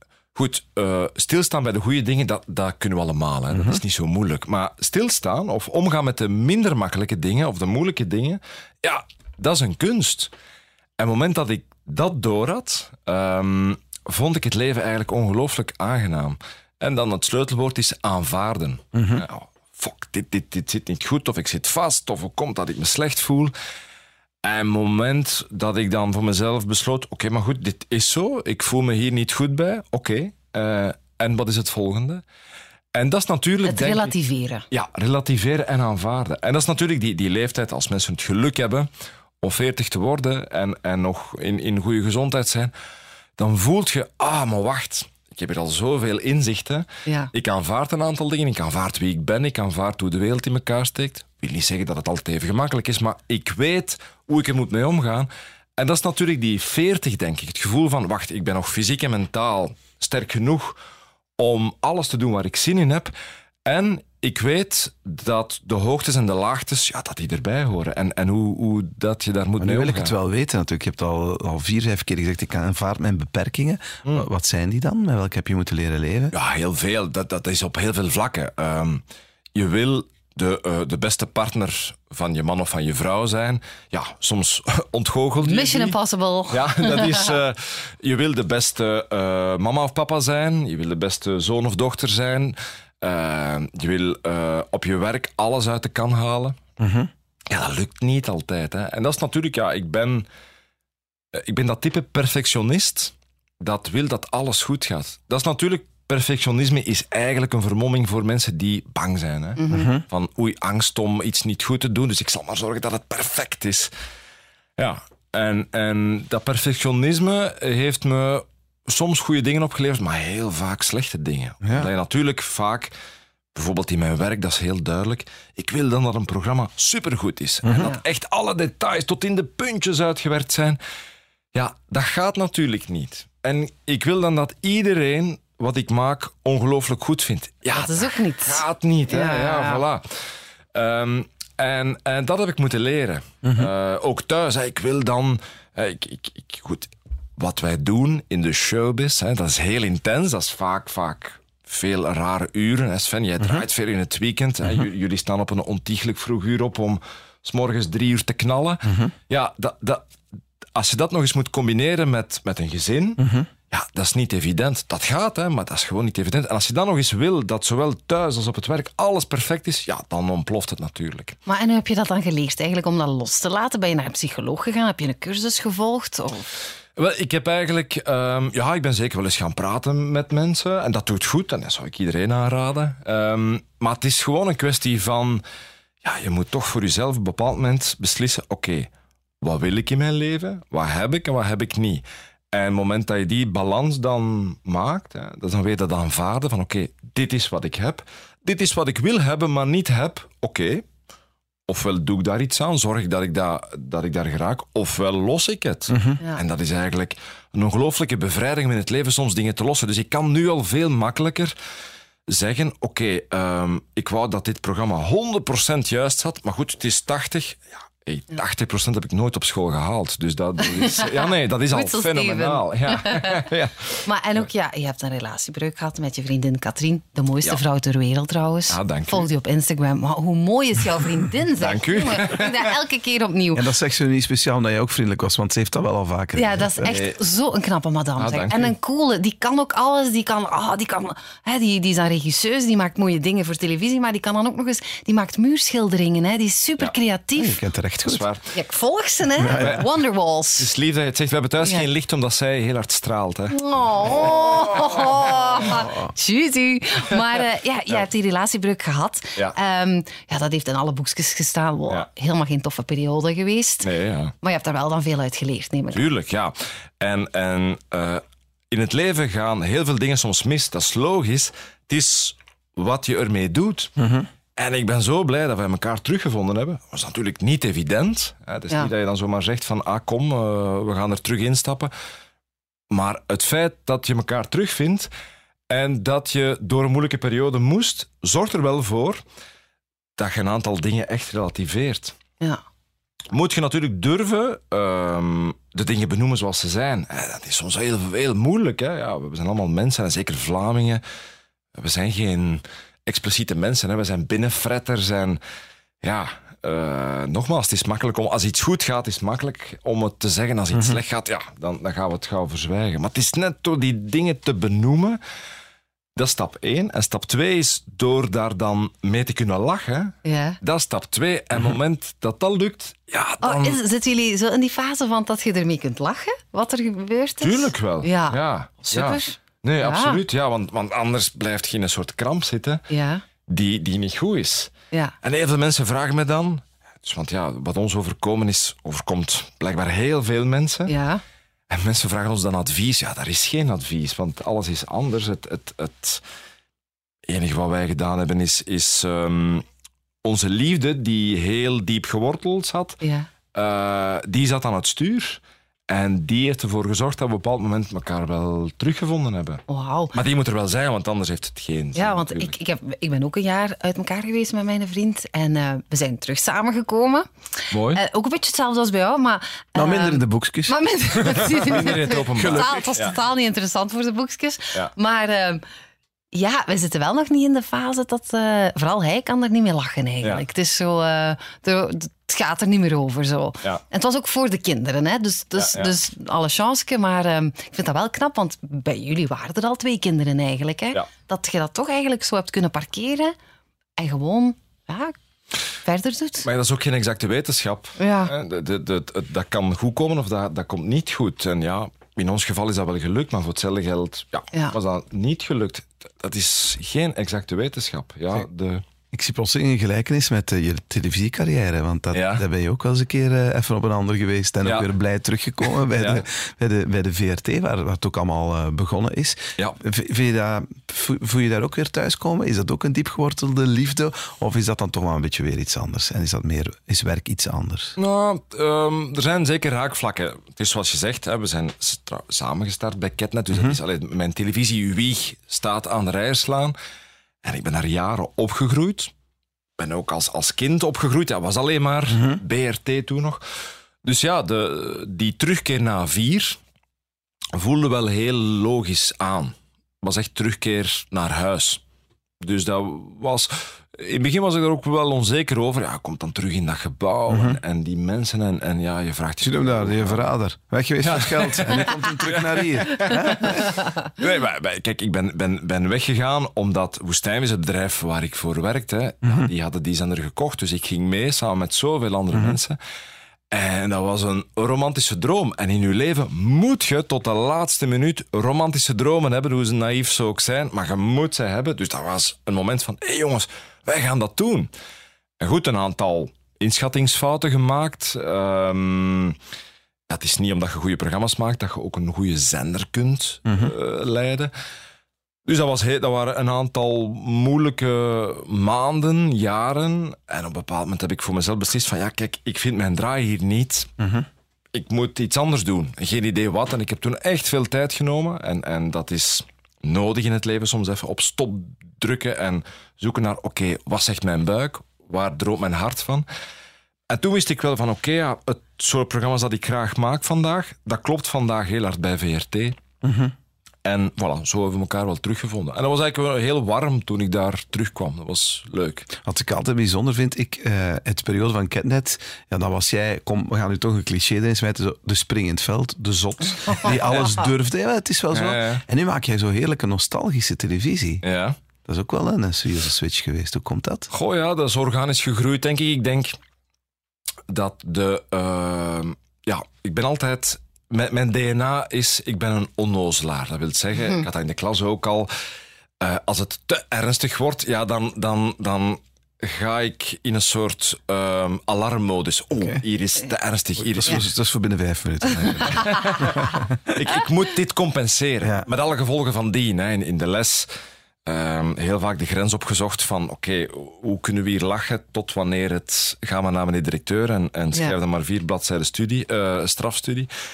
goed, eh, stilstaan bij de goede dingen, dat, dat kunnen we allemaal. Hè. Dat is niet zo moeilijk. Maar stilstaan of omgaan met de minder makkelijke dingen of de moeilijke dingen, ja, dat is een kunst. En op het moment dat ik dat door had, ehm, vond ik het leven eigenlijk ongelooflijk aangenaam. En dan het sleutelwoord is aanvaarden. Ja, fuck, dit, dit, dit zit niet goed, of ik zit vast, of hoe komt dat ik me slecht voel. En het moment dat ik dan voor mezelf besloot, oké, maar goed, dit is zo, ik voel me hier niet goed bij, oké, eh, en wat is het volgende? En dat is natuurlijk... Het ik- relativeren. ja, relativeren en aanvaarden. En dat is natuurlijk die, die leeftijd als mensen het geluk hebben om 40 te worden en, en nog in, in goede gezondheid zijn. Dan voelt je, ah, maar wacht. Ik heb hier al zoveel inzichten. Ja. Ik aanvaard een aantal dingen. Ik aanvaard wie ik ben. Ik aanvaard hoe de wereld in elkaar steekt. Ik wil niet zeggen dat het altijd even gemakkelijk is, maar ik weet hoe ik er moet mee omgaan. En dat is natuurlijk die 40, denk ik. Het gevoel van, wacht, ik ben nog fysiek en mentaal sterk genoeg om alles te doen waar ik zin in heb. En ik weet dat de hoogtes en de laagtes, ja, dat die erbij horen. En, en hoe, hoe dat je daar moet Maar mee nu wil ik omgaan. het wel weten natuurlijk. Je hebt al, al vier, vijf keer gezegd, ik aanvaard mijn beperkingen. Hmm. Wa- Wat zijn die dan? Met welke heb je moeten leren leven? Ja, heel veel. Dat, dat is op heel veel vlakken. Ehm, je wil de, eh, de beste partner van je man of van je vrouw zijn. Ja, soms ontgoochelt je Mission die. Impossible. Ja, dat is. eh, je wil de beste eh, mama of papa zijn. Je wil de beste zoon of dochter zijn. Eh, je wil eh, op je werk alles uit de kan halen. Ja, dat lukt niet altijd. Hè. En dat is natuurlijk, ja, ik ben, eh, ik ben dat type perfectionist dat wil dat alles goed gaat. Dat is natuurlijk, perfectionisme is eigenlijk een vermomming voor mensen die bang zijn. Hè. Van oei, angst om iets niet goed te doen, dus ik zal maar zorgen dat het perfect is. Ja, en, en dat perfectionisme heeft me soms goede dingen opgeleverd, maar heel vaak slechte dingen. Ja. Omdat je natuurlijk vaak, bijvoorbeeld in mijn werk, dat is heel duidelijk, ik wil dan dat een programma supergoed is. En dat echt alle details tot in de puntjes uitgewerkt zijn. Ja, dat gaat natuurlijk niet. En ik wil dan dat iedereen wat ik maak ongelooflijk goed vindt. Ja, Dat is ook niet. gaat niet. Hè? Ja. Ja, voilà. Ehm, en, en dat heb ik moeten leren. Eh, ook thuis. Hè, ik wil dan... ik, ik, ik, goed, wat wij doen in de showbiz, hè, dat is heel intens. Dat is vaak, vaak veel rare uren. Hè. Sven, jij draait veel in het weekend. Hè. J- jullie staan op een ontiegelijk vroeg uur op om s morgens drie uur te knallen. Ja, dat, dat, als je dat nog eens moet combineren met, met een gezin, ja, dat is niet evident. Dat gaat, hè, maar dat is gewoon niet evident. En als je dan nog eens wil dat zowel thuis als op het werk alles perfect is, ja, dan ontploft het natuurlijk. Maar en hoe heb je dat dan geleerd eigenlijk om dat los te laten? Ben je naar een psycholoog gegaan? Heb je een cursus gevolgd? Of... Wel, ik heb eigenlijk, ehm, ja, ik ben zeker wel eens gaan praten met mensen en dat doet goed en dat zou ik iedereen aanraden. Ehm, maar het is gewoon een kwestie van, ja, je moet toch voor jezelf op een bepaald moment beslissen, oké, wat wil ik in mijn leven? Wat heb ik en wat heb ik niet? En het moment dat je die balans dan maakt, hè, dat is dan weer dat aanvaarden van oké, dit is wat ik heb, dit is wat ik wil hebben, maar niet heb, oké. Ofwel doe ik daar iets aan, zorg ik dat ik, dat, dat ik daar geraak, ofwel los ik het. Ja. En dat is eigenlijk een ongelooflijke bevrijding om in het leven soms dingen te lossen. Dus ik kan nu al veel makkelijker zeggen, oké, ehm, ik wou dat dit programma 100% juist zat, maar goed, het is 80. Ja, hey, 80% heb ik nooit op school gehaald. Dus dat is, ja, nee, dat is al fenomenaal. Ja. ja. Maar en ook, ja, je hebt een relatiebreuk gehad met je vriendin Katrien. De mooiste Ja. vrouw ter wereld trouwens. Ah, dank. Volg die op Instagram. Maar hoe mooi is jouw vriendin, zeg. Dank u. Jongen, ik doe dat elke keer opnieuw. En dat zegt ze niet speciaal omdat je ook vriendelijk was, want ze heeft dat wel al vaker Ja, dat is echt zo'n knappe madame. Ah, En een coole, die kan ook alles. Die kan, ah, die kan, hè, die, die is een regisseuse, die maakt mooie dingen voor televisie, maar die kan dan ook nog eens, die maakt muurschilderingen. Hè. Die is super Je creatief. kent het echt Dat is goed. waar. Ja, ik volg ze, hè. Wonderwalls. Het is lief dat je het zegt. We hebben thuis Ja. geen licht omdat zij heel hard straalt. Hè. Oh, Juzu. Maar eh, ja, je hebt die relatiebreuk gehad. Ja. Ehm, ja, dat heeft in alle boekjes gestaan. Wow, Ja. Helemaal geen toffe periode geweest. Nee, ja. Maar je hebt daar wel dan veel uit geleerd, neem ik aan. Tuurlijk, ja. En, en eh, in het leven gaan heel veel dingen soms mis. Dat is logisch. Het is wat je ermee doet. En ik ben zo blij dat wij elkaar teruggevonden hebben. Dat was natuurlijk niet evident. Het is Ja. niet dat je dan zomaar zegt van, ah kom, eh, we gaan er terug instappen. Maar het feit dat je elkaar terugvindt en dat je door een moeilijke periode moest, zorgt er wel voor dat je een aantal dingen echt relativeert Ja. moet je natuurlijk durven ehm, de dingen benoemen zoals ze zijn. Eh, Dat is soms heel, heel moeilijk. Hè? Ja, we zijn allemaal mensen, en zeker Vlamingen. We zijn geen expliciete mensen. Hè? We zijn binnenfretters. En ja, eh, nogmaals, het is makkelijk om... Als iets goed gaat, is het makkelijk om het te zeggen. Als iets slecht gaat, ja, dan, dan gaan we het gauw verzwijgen. Maar het is net door die dingen te benoemen... Dat is stap één. En stap twee is door daar dan mee te kunnen lachen. ja. Dat is stap twee. En op het moment dat dat lukt, ja, dan... Oh, is, zitten jullie zo in die fase van dat je ermee kunt lachen? Wat er gebeurd is? Tuurlijk wel. Ja. ja. Super. ja. Nee, Ja. absoluut. Ja, want, want anders blijft je in een soort kramp zitten Ja. die, die niet goed is. Ja. En heel veel mensen vragen me dan... Dus, want ja, wat ons overkomen is, overkomt blijkbaar heel veel mensen. Ja. En mensen vragen ons dan advies. Ja, daar is geen advies, want alles is anders. Het, het, het enige wat wij gedaan hebben is, is ehm, onze liefde, die heel diep geworteld zat, Ja. eh, die zat aan het stuur. En die heeft ervoor gezorgd dat we op een bepaald moment elkaar wel teruggevonden hebben. Wauw. Maar die moet er wel zijn, want anders heeft het geen zin. Ja, want ik, ik, heb, ik ben ook een jaar uit elkaar geweest met mijn vriend. En eh, we zijn terug samengekomen. Mooi. Eh, ook een beetje hetzelfde als bij jou, maar... Eh, minder in de boekjes. Maar minder, Minder in het openbaar. Totaal, het was Ja. totaal niet interessant voor de boekjes. Ja. Maar eh, ja, we zitten wel nog niet in de fase dat... eh, vooral hij kan er niet meer lachen eigenlijk. Ja. Het is zo... eh, de- het gaat er niet meer over zo. Ja. En het was ook voor de kinderen, hè? Dus, dus, Ja, ja. dus alle chance. Maar eh, ik vind dat wel knap, want bij jullie waren er al twee kinderen eigenlijk. Hè? Ja. Dat je dat toch eigenlijk zo hebt kunnen parkeren en gewoon ja, verder doet. Maar dat is ook geen exacte wetenschap. Ja. Hè, de- de- de- het- dat kan goed komen of dat, dat komt niet goed. En ja, in ons geval is dat wel gelukt, maar voor hetzelfde geld ja, Ja. was dat niet gelukt. Dat is geen exacte wetenschap. Ja, de, Ik zie plotseling een gelijkenis met eh, je televisiecarrière. Want dat, Ja. daar ben je ook wel eens een keer eh, even op een ander geweest. En Ja. ook weer blij teruggekomen bij, Ja. de, bij, de, bij de VRT, waar, waar het ook allemaal eh, begonnen is. Vind je dat, voel je daar ook weer thuiskomen? Is dat ook een diepgewortelde liefde? Of is dat dan toch wel een beetje weer iets anders? En is, dat meer, is werk iets anders? Nou, ehm, er zijn zeker raakvlakken. Het is zoals je zegt, hè, we zijn samengestart bij Ketnet. Dus dat is, allee, mijn televisiewieg staat aan de rijerslaan. En ik ben daar jaren opgegroeid. Ik ben ook als, als kind opgegroeid. Dat was alleen maar BRT toen nog. Dus ja, de, die terugkeer naar vier voelde wel heel logisch aan. was echt terugkeer naar huis. Dus dat was... In het begin was ik er ook wel onzeker over. Ja, komt dan terug in dat gebouw en, en die mensen. En, en ja, je vraagt je... Zie hem daar, je verrader. Weg geweest met geld. En nu komt hij terug naar hier. Nee, maar, maar kijk, ik ben, ben, ben weggegaan omdat Woestijn is het bedrijf waar ik voor werkte. Ja, die hadden die zender gekocht, dus ik ging mee samen met zoveel andere mensen. En dat was een romantische droom. En in je leven moet je tot de laatste minuut romantische dromen hebben, hoe ze naïef ze ook zijn. Maar je moet ze hebben. Dus dat was een moment van, hé hey jongens, wij gaan dat doen. En goed, een aantal inschattingsfouten gemaakt. Ehm, ja, het is niet omdat je goede programma's maakt dat je ook een goede zender kunt eh, leiden. Dus dat, was dat waren een aantal moeilijke maanden, jaren. En op een bepaald moment heb ik voor mezelf beslist van ja, kijk, ik vind mijn draai hier niet. Ik moet iets anders doen. Geen idee wat. En ik heb toen echt veel tijd genomen. En, en dat is nodig in het leven soms even op stop drukken en zoeken naar oké, wat zegt mijn buik? Waar droomt mijn hart van? En toen wist ik wel van oké, ja, het soort programma's dat ik graag maak vandaag, dat klopt vandaag heel hard bij VRT. En voilà, zo hebben we elkaar wel teruggevonden. En dat was eigenlijk wel heel warm toen ik daar terugkwam. Dat was leuk. Wat ik altijd bijzonder vind, ik, eh, het periode van Ketnet, ja, dan was jij, kom, we gaan nu toch een cliché erin smijten, de spring in het veld, de zot, die alles durfde. Ja, het is wel zo. Ja, ja. En nu maak jij zo heerlijke nostalgische televisie. Ja. Dat is ook wel een, serieuze switch geweest. Hoe komt dat? Goh ja, dat is organisch gegroeid, denk ik. Ik denk dat de... ehm, ja, ik ben altijd... Mijn, mijn DNA is, ik ben een onnozelaar. Dat wil zeggen, ik had dat in de klas ook al. eh, als het te ernstig wordt, ja, dan, dan, dan ga ik in een soort ehm, alarmmodus. Oh, hier is te ernstig. Hier is Dat is, dat is voor binnen vijf minuten. ik, ik moet dit compenseren. Ja. Met alle gevolgen van dien. Hè. In, in de les ehm, heel vaak de grens opgezocht van oké, hoe kunnen we hier lachen tot wanneer het... Ga maar naar meneer directeur en, en schrijf Ja. dan maar vier bladzijden studie, eh, strafstudie.